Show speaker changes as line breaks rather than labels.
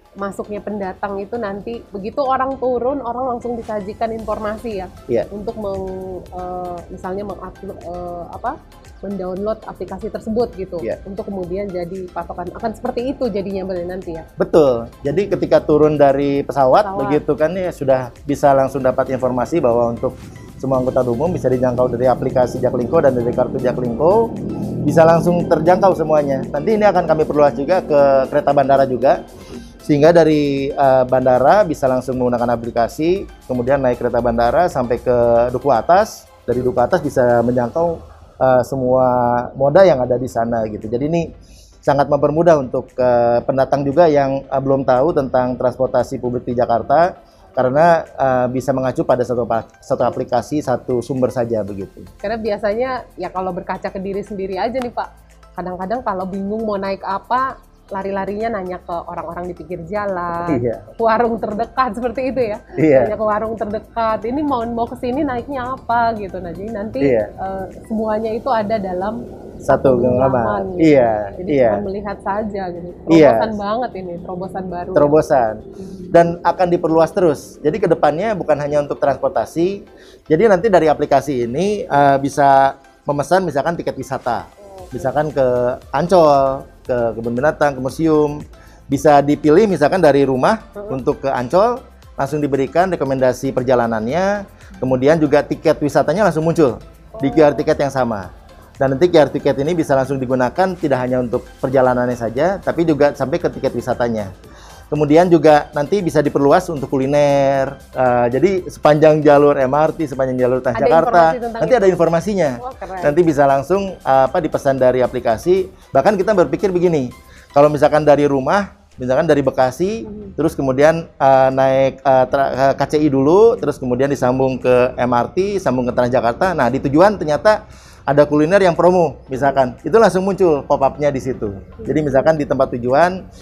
masuknya pendatang itu nanti begitu orang turun orang langsung disajikan informasi ya
Iya.
untuk meng, eh, misalnya mengupload eh, apa mendownload aplikasi tersebut gitu
Iya.
untuk kemudian jadi patokan akan seperti itu jadinya nanti ya
Betul. Jadi ketika turun dari pesawat,
Pesawat.
begitu kan ya sudah bisa langsung dapat informasi bahwa untuk semua anggota umum bisa dijangkau dari aplikasi Jaklingko dan dari kartu Jaklingko bisa langsung terjangkau semuanya. Nanti ini akan kami perluas juga ke kereta bandara juga Sehingga dari eh, bandara bisa langsung menggunakan aplikasi, kemudian naik kereta bandara sampai ke duku atas. Dari duku atas bisa menjangkau eh, semua moda yang ada di sana gitu. Jadi ini sangat mempermudah untuk eh, pendatang juga yang eh, belum tahu tentang transportasi publik di Jakarta karena eh, bisa mengacu pada satu satu aplikasi satu sumber saja begitu.
Karena biasanya ya kalau berkaca ke diri sendiri aja nih Pak. Kadang-kadang kalau bingung mau naik apa, lari-larinya nanya ke orang-orang di pinggir jalan,
Iya.
warung terdekat seperti itu ya.
Iya.
Nanya ke warung terdekat. Ini mau mau ke sini naiknya apa gitu. Nah, jadi nanti
Iya.
eh, semuanya itu ada dalam
Satu
genggaman, gitu.
Iya,
Jadi
iya.
cuma melihat saja gitu.
Iya.
Terobosan banget ini, terobosan baru.
terobosan dan akan diperluas terus. Jadi ke depannya bukan hanya untuk transportasi. Jadi nanti dari aplikasi ini eh, bisa memesan misalkan tiket wisata, misalkan ke Ancol, ke kebun binatang, ke museum. Bisa dipilih misalkan dari rumah untuk ke Ancol, langsung diberikan rekomendasi perjalanannya, kemudian juga tiket wisatanya langsung muncul di QR tiket yang sama. Dan nanti QR tiket ini bisa langsung digunakan tidak hanya untuk perjalanannya saja, tapi juga sampai ke tiket wisatanya. Kemudian juga nanti bisa diperluas untuk kuliner. Eh, jadi sepanjang jalur MRT, sepanjang jalur Transjakarta, nanti
itu.
ada informasinya.
Keren.
Nanti bisa langsung eh, apa dipesan dari aplikasi. Bahkan kita berpikir begini, kalau misalkan dari rumah, misalkan dari Bekasi, terus kemudian eh, naik tra- eh, KCI dulu, terus kemudian disambung ke MRT, sambung ke Transjakarta. Nah di tujuan ternyata ada kuliner yang promo, misalkan itu langsung muncul pop up-nya di situ. Jadi misalkan di tempat tujuan